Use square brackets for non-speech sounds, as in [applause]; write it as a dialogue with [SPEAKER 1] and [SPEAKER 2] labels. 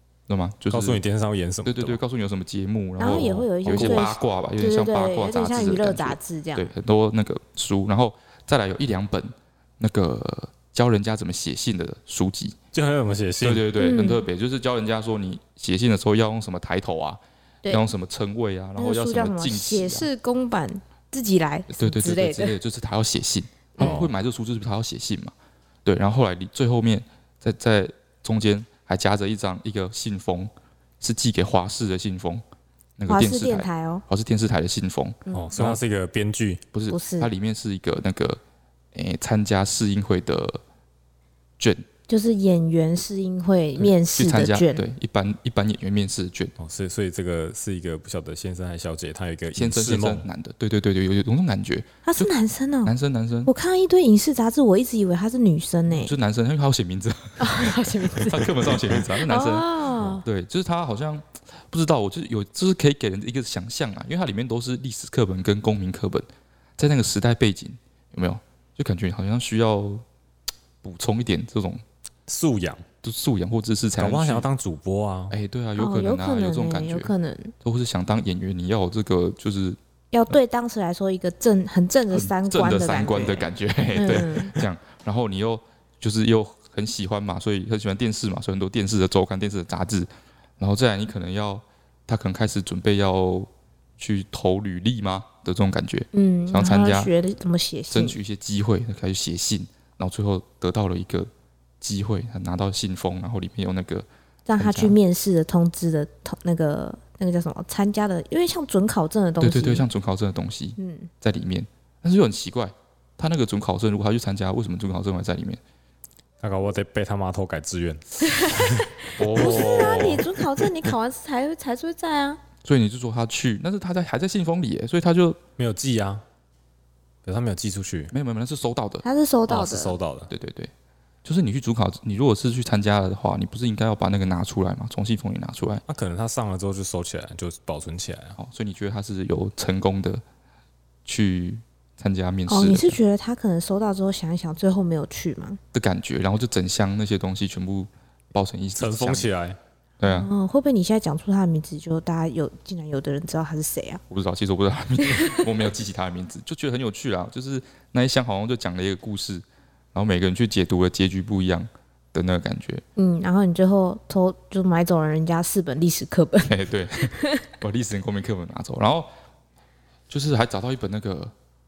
[SPEAKER 1] 懂吗？就是
[SPEAKER 2] 告诉你电视上会演什么。
[SPEAKER 1] 对对对，
[SPEAKER 2] 吧，
[SPEAKER 1] 告诉你有什么节目，
[SPEAKER 3] 然后
[SPEAKER 1] 后
[SPEAKER 3] 也会有一
[SPEAKER 1] 有
[SPEAKER 3] 些
[SPEAKER 1] 一些
[SPEAKER 3] 最
[SPEAKER 1] 八卦吧，
[SPEAKER 3] [laughs]
[SPEAKER 1] 有
[SPEAKER 3] 对
[SPEAKER 1] 点
[SPEAKER 3] 对
[SPEAKER 1] 像
[SPEAKER 3] 对，
[SPEAKER 1] 八卦
[SPEAKER 3] 有
[SPEAKER 1] 杂
[SPEAKER 3] 点像
[SPEAKER 1] 志
[SPEAKER 3] 娱乐
[SPEAKER 1] 的感
[SPEAKER 3] 杂
[SPEAKER 1] 觉，
[SPEAKER 3] 志这样
[SPEAKER 1] 对，。很多那个书，然后再来有一两本那个教人家怎么写信的书籍。
[SPEAKER 2] 就很有我们写信，
[SPEAKER 1] 对对对，
[SPEAKER 3] 嗯
[SPEAKER 1] 很特别，就是教人家说你写信的时候要用什么抬头啊，
[SPEAKER 3] 对
[SPEAKER 1] 要用什么称谓啊，然
[SPEAKER 3] 那
[SPEAKER 1] 后
[SPEAKER 3] 个
[SPEAKER 1] 要
[SPEAKER 3] 书叫什
[SPEAKER 1] 什
[SPEAKER 3] 么？
[SPEAKER 1] 敬
[SPEAKER 3] 写
[SPEAKER 1] 词啊，
[SPEAKER 3] 是公版，自己来，
[SPEAKER 1] 对对
[SPEAKER 3] 之
[SPEAKER 1] 对
[SPEAKER 3] 类的
[SPEAKER 1] 对之。类的，就是他要写信，他
[SPEAKER 2] 嗯
[SPEAKER 1] 们会买这书就是他要写信嘛，对，然后后来你最后面在在中间还夹着一张一个信封，是寄给华视的信封，那个
[SPEAKER 3] 华
[SPEAKER 1] 电
[SPEAKER 3] 视
[SPEAKER 1] 视
[SPEAKER 3] 电
[SPEAKER 1] 台。
[SPEAKER 3] 台哦，
[SPEAKER 1] 华视电视台的信封，
[SPEAKER 2] 哦，所以他是一个编剧，
[SPEAKER 1] 不是，
[SPEAKER 3] 不是
[SPEAKER 1] 它里面是一个那个，诶、参加试映会的卷，
[SPEAKER 3] 就是演员试映会面
[SPEAKER 1] 去
[SPEAKER 3] 试
[SPEAKER 1] 参
[SPEAKER 3] 的
[SPEAKER 1] 加，
[SPEAKER 3] 卷。
[SPEAKER 1] 对，一般一般演员面试的卷，
[SPEAKER 2] 哦，所以所以这个是一个不晓得先生还是小姐，他有一个
[SPEAKER 1] 先
[SPEAKER 2] 影
[SPEAKER 1] 生
[SPEAKER 2] 视
[SPEAKER 1] 先
[SPEAKER 2] 嗯梦
[SPEAKER 1] 生，男的，对对对对，有有有种感觉，
[SPEAKER 3] 他是男生哦，
[SPEAKER 1] 男生男生
[SPEAKER 3] 我看到一堆影视杂志，我一直以为他是女生欸呢。
[SPEAKER 1] 就是男生，因为他有写名字，
[SPEAKER 3] [laughs] 什么 [laughs] 意思
[SPEAKER 1] 他课本上有写名字，他啊是男生。
[SPEAKER 3] 哦，
[SPEAKER 1] 对，就是他好像不知道，我就是有，就是可以给人一个想象啊，因为它里面都是历史课本跟公民课本，在那个时代背景有没有，就感觉好像需要补充一点这种
[SPEAKER 2] 素养，
[SPEAKER 1] 就素养或知识才
[SPEAKER 2] 搞
[SPEAKER 1] 能
[SPEAKER 2] 不好想要
[SPEAKER 1] 去。
[SPEAKER 2] 当主播啊，
[SPEAKER 1] 哎，对啊，有
[SPEAKER 3] 哦
[SPEAKER 1] 可能
[SPEAKER 3] 有
[SPEAKER 1] 啊，
[SPEAKER 3] 可
[SPEAKER 1] 有这种
[SPEAKER 3] 能
[SPEAKER 1] 感
[SPEAKER 3] 欸，
[SPEAKER 1] 觉
[SPEAKER 3] 有，可能。
[SPEAKER 1] 或是想当演员，你要有这个就是
[SPEAKER 3] 要对当时来说一个正很正的三
[SPEAKER 1] 嗯正
[SPEAKER 3] 观
[SPEAKER 1] 的
[SPEAKER 3] 感
[SPEAKER 1] 三观的
[SPEAKER 3] 觉。
[SPEAKER 1] [laughs] 感觉，嘿对，
[SPEAKER 3] 嗯，
[SPEAKER 1] 这样，然后你又就是又很喜欢嘛，所以很喜欢电视嘛，所以很多电视的周刊、电视的杂志，然后再来你可能要他可能开始准备要去投履历吗的这种感觉，
[SPEAKER 3] 嗯，
[SPEAKER 1] 想要参加
[SPEAKER 3] 然后学怎么写信
[SPEAKER 1] 争，取一些机会，他开始写信，然后最后得到了一个机会，他拿到信封，然后里面有那个
[SPEAKER 3] 让他
[SPEAKER 1] 参加
[SPEAKER 3] 去面试的通知的通那个那个叫什么参加的，因为像准考证的东
[SPEAKER 1] 对
[SPEAKER 3] 西，
[SPEAKER 1] 对对，像准考证的东西
[SPEAKER 3] 嗯，
[SPEAKER 1] 在里面，但是又很奇怪，他那个准考证如果他去参加，为什么准考证还在里面？
[SPEAKER 2] 那个我得被他妈偷改志愿，
[SPEAKER 3] 不是啊，
[SPEAKER 1] 哦
[SPEAKER 3] 你准考证你考完才
[SPEAKER 1] [laughs]
[SPEAKER 3] 会才是会在啊，
[SPEAKER 1] 所以你就说他去，但是他在还在信封里耶，所以他就
[SPEAKER 2] 没有寄啊，可是他没有寄出去，
[SPEAKER 1] 没有没有，没有那是收到的。
[SPEAKER 3] 他是收
[SPEAKER 2] 哦
[SPEAKER 3] 到
[SPEAKER 2] 是
[SPEAKER 3] 的，
[SPEAKER 2] 收到的，
[SPEAKER 1] 对对对，就是你去主考，你如果是去参加了的话，你不是应该要把那个拿出来吗？从信封里拿出来。
[SPEAKER 2] 那可能他上了之后就收起来，就保存起来啊。
[SPEAKER 1] 好，所以你觉得他是有成功的去参加面试
[SPEAKER 3] 哦，你是
[SPEAKER 1] 的
[SPEAKER 3] 觉得他可能收到之后想一想，最后没有去吗？
[SPEAKER 1] 的感觉，然后就整箱那些东西全部包成一
[SPEAKER 2] 尘
[SPEAKER 1] 箱
[SPEAKER 2] 封起来，
[SPEAKER 1] 对啊，
[SPEAKER 3] 哦，会不会你现在讲出他的名字，就大家有竟然有的人知道他是谁啊？
[SPEAKER 1] 我不知道，其实我不知道他的名字， [laughs] 我没有记起他的名字，就觉得很有趣啦。就是那一箱好像就讲了一个故事，然后每个人去解读的结局不一样的那个感觉。
[SPEAKER 3] 嗯，然后你最后偷就买走了人家四本历史课本， [laughs]
[SPEAKER 1] [laughs] 哎、对，把历史跟公民课本拿走，然后就是还找到一本那个